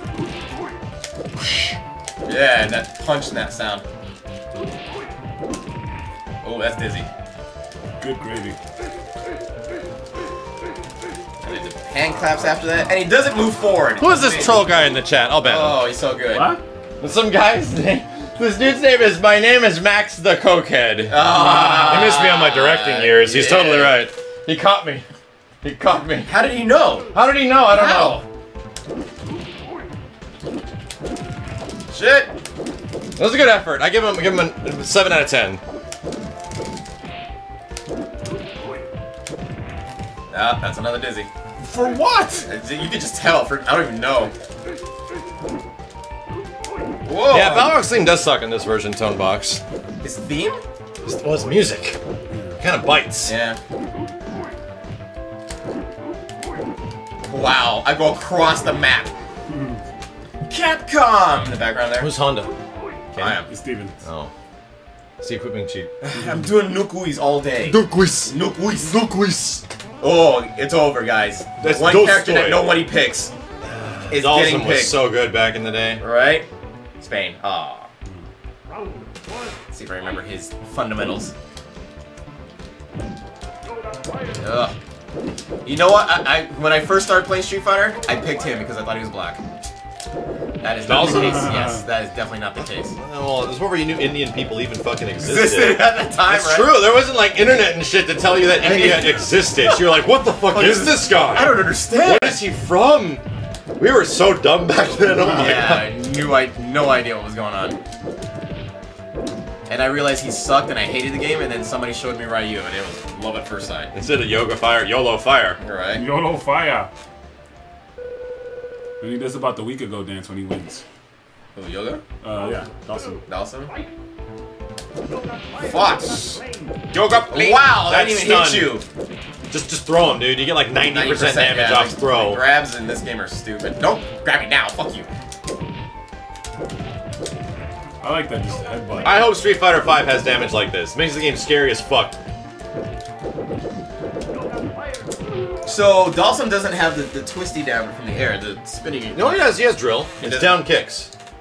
Yeah, and that punch and that sound. Oh, that's dizzy. Good gravy. And then the hand claps after that, and he doesn't move forward. Who is this troll guy in the chat? I'll bet. Oh, he's so good. What? Some guy's name. This dude's name is My name is Max the Cokehead. Ah, he missed me on my directing years. He's totally right. He caught me. He caught me. How did he know? How did he know? I don't How? know. Shit. That was a good effort. I give him give him a seven out of ten. Ah, that's another dizzy. For what? You can just tell. For I don't even know. Whoa. Yeah, Balrog's theme does suck in this version, Tone Box. His theme? Well, his music kind of bites. Yeah. Wow, I go across the map. Capcom in the background there. Who's Honda? I am. It's Steven. Oh. Steve Whipping Cheap. I'm doing Nukuis all day. Duquis. Nukuis. Duquis. Oh, it's over, guys. That's One Dos character that nobody picks is getting Dhalsim was so good back in the day. right? Spain. Ah. Let's see if I remember his fundamentals. Ugh. You know what? I, I when I first started playing Street Fighter, I picked him because I thought he was black. That is not the case. Yes, that is definitely not the case. Well, this is where you knew Indian people even fucking Existed existed. at the time, It's right? true. There wasn't like internet and shit to tell you that India existed. So you're like, what the fuck is this guy? I don't understand. Where is he from? We were so dumb back then. Oh my Yeah, god. I knew I no idea what was going on. And I realized he sucked and I hated the game, and then somebody showed me Ryu, and it was love at first sight. Instead of yoga fire, YOLO fire. You're right. YOLO fire. And he does about the week ago dance when he wins. Oh, yoga? Uh, yeah, Dhalsim. Dhalsim? Fuck! Yoga Wow, that That's didn't even hit you. Just just throw him, dude. You get like 90%, damage yeah, off the- throw. the Grabs in this game are stupid. Don't grab me now, fuck you. I like that just headbutt. I hope Street Fighter 5 has damage like this. Makes the game scary as fuck. So Dhalsim doesn't have the, the twisty down from the air, the spinning. No, he has. He has drill. It's does- down kicks.